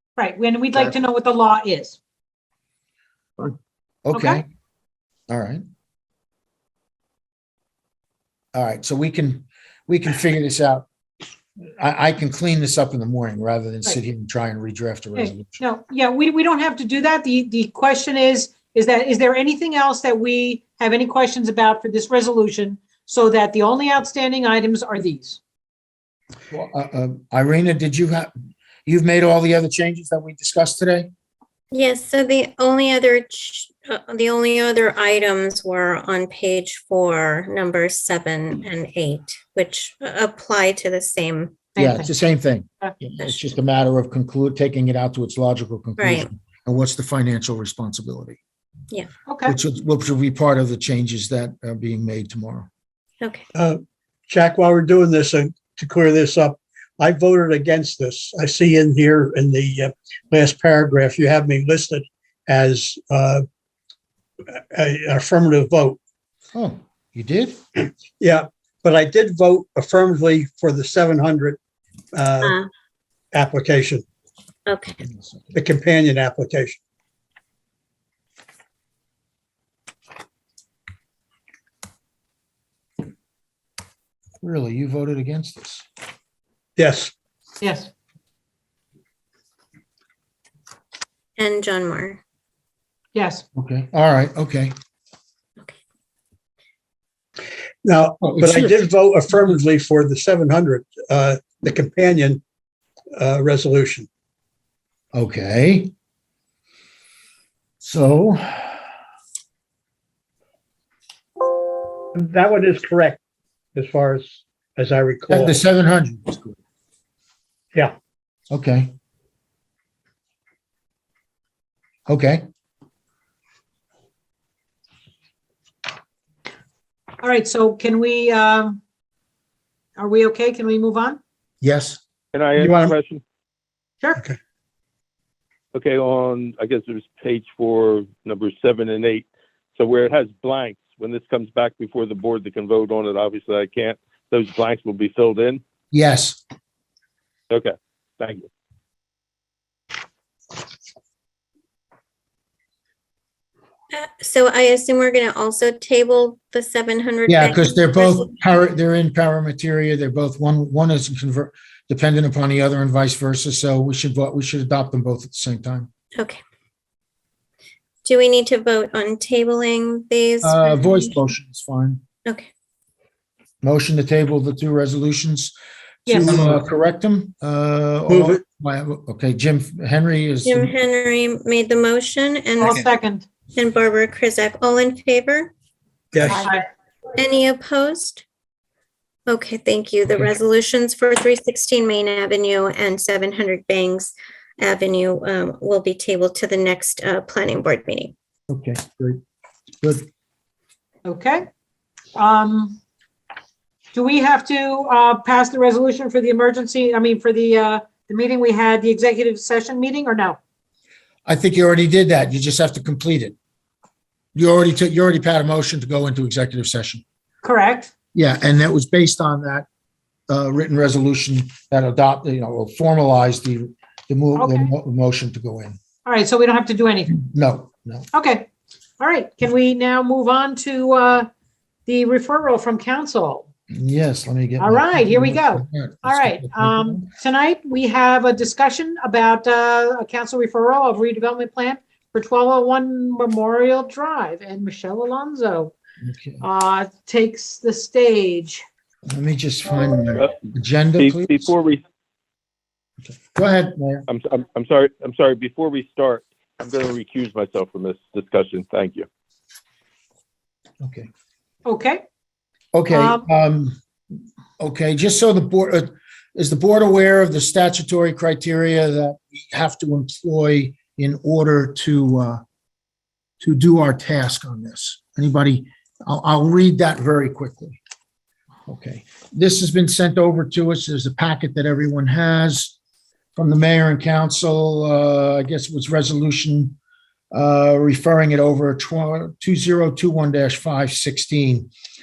Right, and we'd like to know what the law is. Okay. Okay. All right. All right, so we can, we can figure this out. I, I can clean this up in the morning rather than sit Right. here and try and redraft a Right. resolution. No, yeah, we, we don't have to do that. The, the question is, is that, is there anything else that we have any questions about for this resolution? So that the only outstanding items are these. Well, uh, uh, Irina, did you have, you've made all the other changes that we discussed today? Yes, so the only other, ch- uh, the only other items were on page four, number seven Hmm. and eight, which a- apply to the same. Same Yeah, thing. Uh, it's the same thing. Yeah. It's just a matter of conclude, taking it out to its logical conclusion. And what's the financial responsibility, Okay, which will, which will be part of the changes that are being made tomorrow. Okay, Uh, Jack, while we're doing this, uh, to clear this up, I voted against this. I see in here in the uh, last paragraph, you have me listed as uh, a- a affirmative vote. Oh, you did? Yeah, but I did vote affirmatively for the 700 uh, Oh. uh, application, okay, the companion application. Really? You voted against this? Yes, yes, and John Moore. yes. Okay, all right, okay. now, Oh, but it's I your- did vote affirmatively for the 700, uh, the companion uh, resolution. Okay. So, That one is correct as far as, as I recall. the seven hundred is good. Yeah. Okay. Okay, All right, so can we, um, are we okay? Can we move on? yes, Can I You ask wanna- a question? Sure. Okay. Okay, on, I guess it was page four, number seven and eight. So where it has blanks, when this comes back before the board that can vote on it, obviously I can't, those blanks will be filled in? yes. Okay, thank you. Uh, So I assume we're gonna also table the seven hundred. Yeah, because they're both, para- they're in paramateria. They're both, one, one is convert, dependent upon the other and vice versa. So we should, vo- we should adopt them both at the same time. Okay. Do we need to vote on tabling these? Uh, voice motion is fine. Okay, Motion to table the two resolutions to Yes. uh, correct them. Uh, Move all- my- okay, Jim Henry is, Jim Henry made the motion All and, second. and Barbara Krizak, all in favor? Yes, Any opposed? Okay, thank you. The resolutions for 316 Main Avenue and 700 Bangs Avenue um, will be tabled to the next uh, planning board meeting. okay, great. Good. Okay. Um, do we have to, uh, pass the resolution for the emergency, I mean, for the, uh, the meeting we had, the executive session meeting or no? I think you already did that. You just have to complete it. You already took, you already had a motion to go into executive session. Correct? Yeah, and that was based on that uh, written resolution that adopt, you know, or formalized the, the move, the Okay. mo- motion to go in. All right, so we don't have to do anything. No, no. Okay, all right, can we now move on to uh, the referral from council? Yes, let me get. All my- right, here we go. All right, Let's go. um, tonight we have a discussion about uh, a council referral of redevelopment plan for 1201 Memorial Drive, and Michelle Alonso Okay, uh, takes the stage. Let me just find my Uh, agenda, Be- please. Before we, Go ahead, Mayor. I'm, I'm, I'm sorry, I'm sorry, before we start, I'm going to recuse myself from this discussion. Thank you. Okay. Okay, Okay, Um, um, okay, just so the board, uh, is the board aware of the statutory criteria that we have to employ in order to, uh, to do our task on this? Anybody, I'll, I'll read that very quickly. Okay, this has been sent over to us. There's a packet that everyone has from the mayor and council. Uh, I guess it was resolution, uh, referring it over two zero two one five sixteen.